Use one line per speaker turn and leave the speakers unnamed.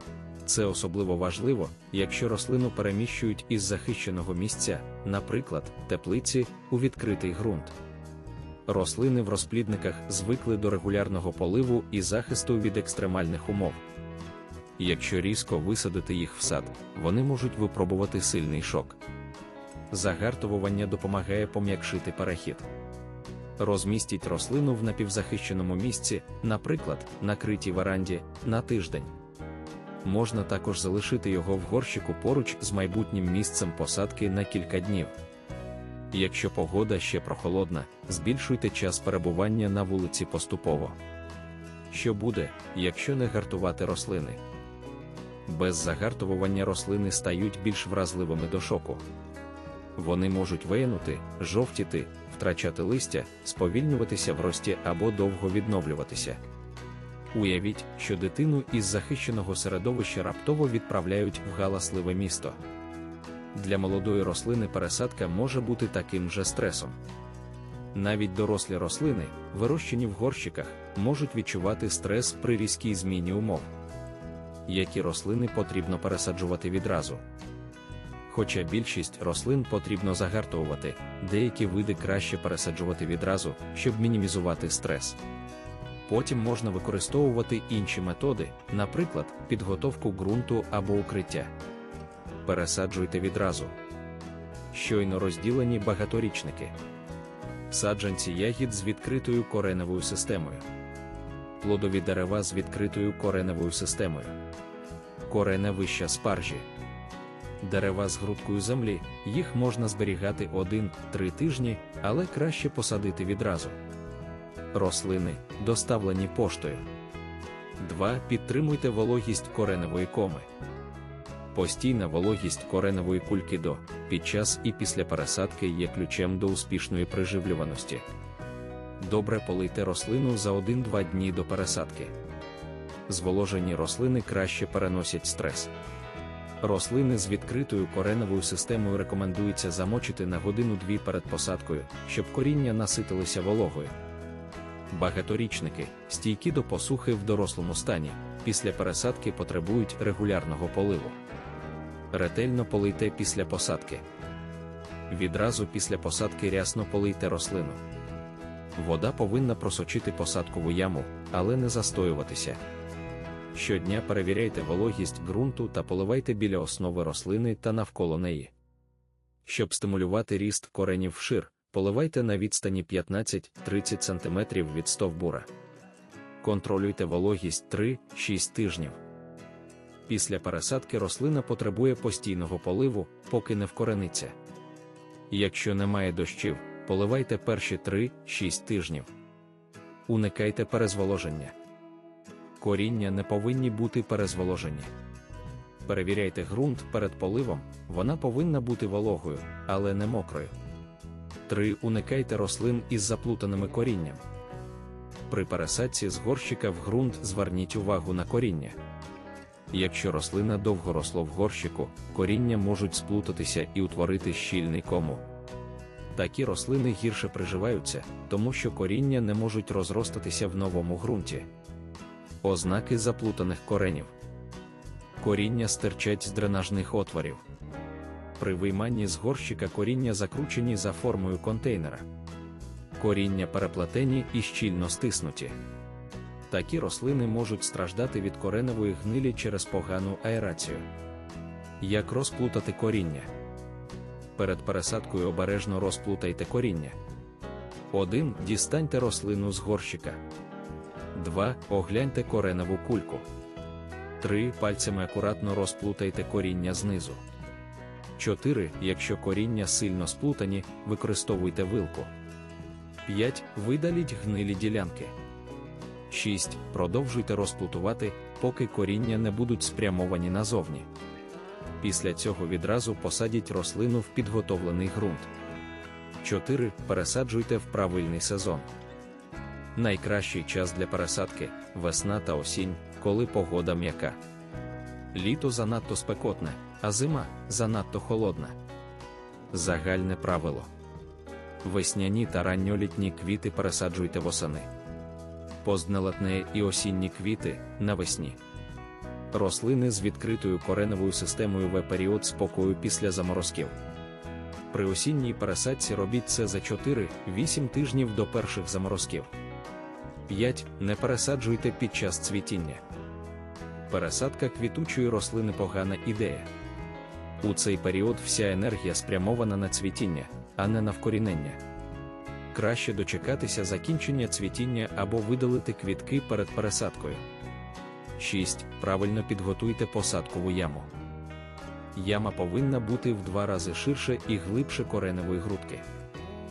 Це особливо важливо, якщо рослину переміщують із захищеного місця, наприклад, теплиці, у відкритий ґрунт. Рослини в розплідниках звикли до регулярного поливу і захисту від екстремальних умов. Якщо різко висадити їх в сад, вони можуть випробувати сильний шок. Загартовування допомагає пом'якшити перехід. Розмістіть рослину в напівзахищеному місці, наприклад, накритій веранді, на тиждень можна також залишити його в горщику поруч з майбутнім місцем посадки на кілька днів. Якщо погода ще прохолодна, збільшуйте час перебування на вулиці поступово. Що буде, якщо не гартувати рослини? Без загартовування рослини стають більш вразливими до шоку. Вони можуть виянути, жовтіти, втрачати листя, сповільнюватися в рості або довго відновлюватися. Уявіть, що дитину із захищеного середовища раптово відправляють в галасливе місто. Для молодої рослини пересадка може бути таким же стресом. Навіть дорослі рослини, вирощені в горщиках, можуть відчувати стрес при різкій зміні умов. Які рослини потрібно пересаджувати відразу. Хоча більшість рослин потрібно загартовувати, деякі види краще пересаджувати відразу, щоб мінімізувати стрес. Потім можна використовувати інші методи, наприклад, підготовку ґрунту або укриття. Пересаджуйте відразу. Щойно розділені багаторічники, саджанці ягід з відкритою кореневою системою, плодові дерева з відкритою кореневою системою, корене вища спаржі, дерева з грудкою землі, їх можна зберігати 1-3 тижні, але краще посадити відразу рослини, доставлені поштою. 2. Підтримуйте вологість кореневої коми. Постійна вологість кореневої кульки до, під час і після пересадки є ключем до успішної приживлюваності. Добре полийте рослину за 1-2 дні до пересадки. Зволожені рослини краще переносять стрес. Рослини з відкритою кореневою системою рекомендується замочити на годину-дві перед посадкою, щоб коріння наситилися вологою багаторічники, стійкі до посухи в дорослому стані, після пересадки потребують регулярного поливу. Ретельно полийте після посадки. Відразу після посадки рясно полийте рослину. Вода повинна просочити посадкову яму, але не застоюватися. Щодня перевіряйте вологість ґрунту та поливайте біля основи рослини та навколо неї. Щоб стимулювати ріст коренів вшир, Поливайте на відстані 15-30 см від стовбура. Контролюйте вологість 3-6 тижнів. Після пересадки рослина потребує постійного поливу, поки не вкорениться. Якщо немає дощів, поливайте перші 3-6 тижнів. Уникайте перезволоження. Коріння не повинні бути перезволожені. Перевіряйте ґрунт перед поливом, вона повинна бути вологою, але не мокрою. 3. Уникайте рослин із заплутаними корінням. При пересадці з горщика в ґрунт зверніть увагу на коріння. Якщо рослина довго росло в горщику, коріння можуть сплутатися і утворити щільний кому. Такі рослини гірше приживаються, тому що коріння не можуть розростатися в новому ґрунті. Ознаки заплутаних коренів. Коріння стирчать з дренажних отворів при вийманні з горщика коріння закручені за формою контейнера. Коріння переплетені і щільно стиснуті. Такі рослини можуть страждати від кореневої гнилі через погану аерацію. Як розплутати коріння? Перед пересадкою обережно розплутайте коріння. 1. Дістаньте рослину з горщика. 2. Огляньте кореневу кульку. 3. Пальцями акуратно розплутайте коріння знизу. 4. Якщо коріння сильно сплутані, використовуйте вилку. 5. Видаліть гнилі ділянки. 6. Продовжуйте розплутувати, поки коріння не будуть спрямовані назовні. Після цього відразу посадіть рослину в підготовлений ґрунт. 4. Пересаджуйте в правильний сезон. Найкращий час для пересадки весна та осінь, коли погода м'яка. Літо занадто спекотне а зима занадто холодна. Загальне правило. Весняні та ранньолітні квіти пересаджуйте восени. Позднелетне і осінні квіти навесні. Рослини з відкритою кореневою системою в період спокою після заморозків. При осінній пересадці робіть це за 4-8 тижнів до перших заморозків. 5. Не пересаджуйте під час цвітіння. Пересадка квітучої рослини погана ідея. У цей період вся енергія спрямована на цвітіння, а не на вкорінення. Краще дочекатися закінчення цвітіння або видалити квітки перед пересадкою. 6. Правильно підготуйте посадкову яму. Яма повинна бути в два рази ширше і глибше кореневої грудки.